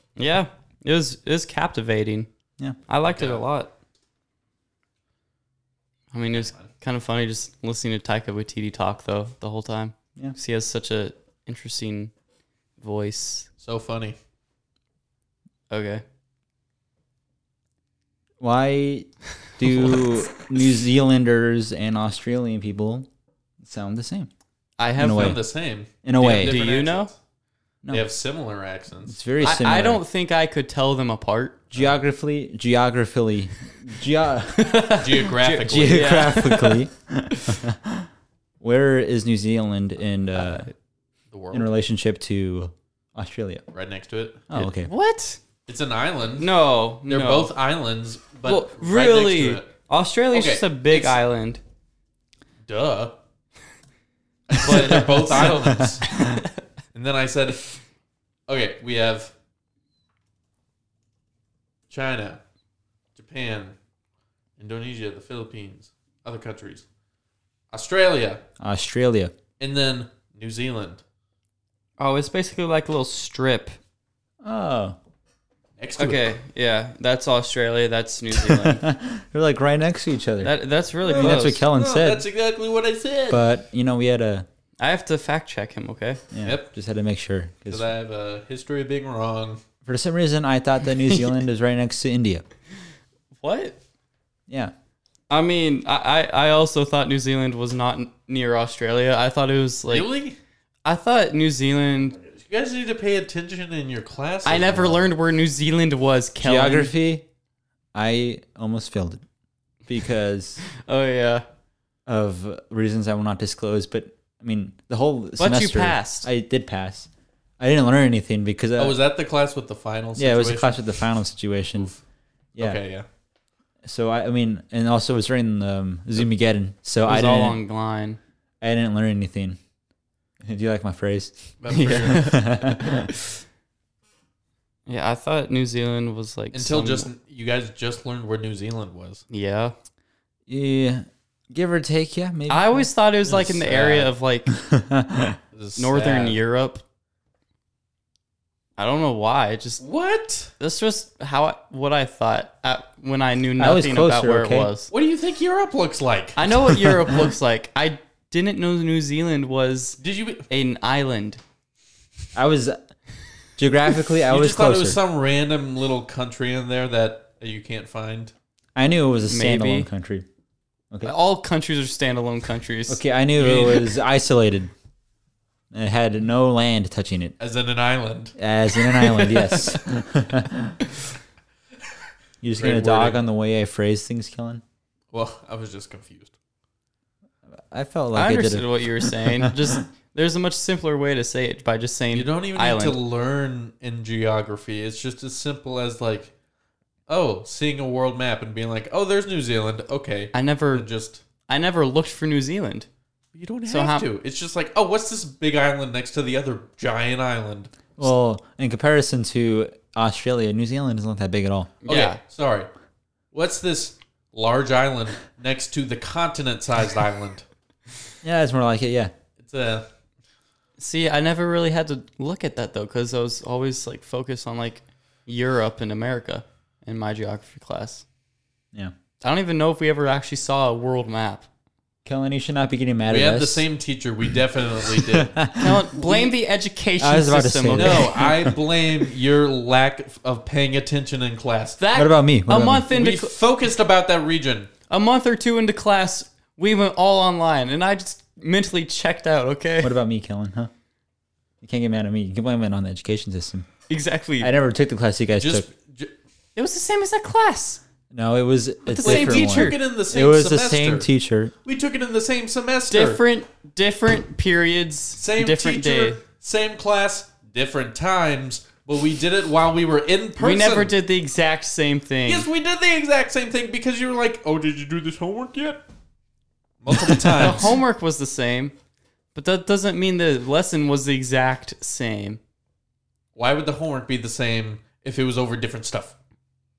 yeah, it was it was captivating. Yeah. I liked it Yeah. a lot. I mean, it was kind of funny just listening to Taika Waititi talk though the whole time. Yeah. 'Cause he has such a interesting voice. So funny. Okay, Why do New Zealanders and Australian people sound the same? I have. In a way. They're the same. In a They have way. different Do you know? accents. No. They have similar accents. It's very I, similar. I don't think I could tell them apart. geographically geographically ge- Geographically, geographically. Where is New Zealand in uh, the world in relationship to Australia? right next to it. Oh, okay. What? It's an island. No, They're no. both islands, but Well, right really, next to it. Australia's Okay, just a big it's- island. Duh. But they're both islands. And then I said, okay, we have China, Japan, Indonesia, the Philippines, other countries, Australia, Australia. and then New Zealand. Oh, it's basically like a little strip. Oh, Next to it. Okay, yeah, that's Australia. That's New Zealand. they're like right next to each other. that that's really I close. mean, that's what Kellen No, said. Oh, That's exactly what I said. but you know, we had a I have to fact check him. Okay. yeah, Yep. just had to make sure 'cause Because I have a history of being wrong. for some reason I thought that New Zealand is right next to India. What? Yeah, I mean, I, I I also thought New Zealand was not n- near Australia. I thought it was like Really? I thought New Zealand. You guys need to pay attention in your class. I Uh, never learned where New Zealand was. Kellen. geography. I almost failed it because Oh yeah. of reasons I will not disclose. But I mean, the whole semester. passed. I did pass. I didn't learn anything because I Oh, was that the class with the final? yeah, it was a situation? clash with the final situation. Yeah. Okay, yeah. So I, I mean, and also it was during the um, Zoomageddon, so I It was didn't, all online. I didn't learn anything. Do you like my phrase? But for sure. Yeah, I thought New Zealand was like Until some- just you guys just learned where New Zealand was. yeah. Yeah, give or take. Yeah, maybe. I always thought it was like That's in the sad. area of like This is Northern sad. Europe. I don't know why. It just What? that's just how I, what I thought uh when I knew I was nothing about closer, where okay? it was. What do you think Europe looks like? I know what Europe looks like. I didn't know New Zealand was Did you? You an island. I was geographically. I was just thought closer. it was some random little country in there that you can't find. I knew it was a standalone Maybe. country. All countries are standalone countries. Okay, I knew it was isolated. It had no land touching it, As in an island. as in an island. Yes. You're just Great gonna dog wording. on the way I phrase things, Kellen. Well, I was just confused. I felt like I I, did understood it. what you were saying. Just there's a much simpler way to say it by just saying You don't even need to learn in geography. It's just as simple as like, oh, seeing a world map and being like, oh, there's New Zealand. Okay, I never and just I never looked for New Zealand. you don't have So how- to. It's just like, oh, what's this big island next to the other giant island? Well, in comparison to Australia, New Zealand is not that big at all. Okay, Yeah. sorry. What's this large island next to the continent-sized island? Yeah, it's more like it. Yeah. It's a See, I never really had to look at that though, because I was always like focused on like Europe and America in my geography class. Yeah. I don't even know if we ever actually saw a world map. Kellen, you should not be getting mad we at had us. the same teacher. We definitely did. Don't blame the education I was about to system. say okay? No, I blame your lack of paying attention in class. That, What about me? What a about month into We cl- focused about that region. a month or two into class, we went all online, and I just mentally checked out. Okay, What about me, Kellen? Huh? You can't get mad at me. You can blame it on the education system. exactly. I never took the class you guys Just took. ju- It was the same as that class. No, it was a the same different we teacher. took One. it in the same It was semester. the same teacher. We took it in the same semester. Different, different periods, Same different teacher, day. same class, different times, but we did it while we were in person. We never did the exact same thing. Yes, we did the exact same thing because you were like, "Oh, did you do this homework yet?" Multiple the times. homework was the same, but that doesn't mean the lesson was the exact same. Why would the homework be the same if it was over different stuff?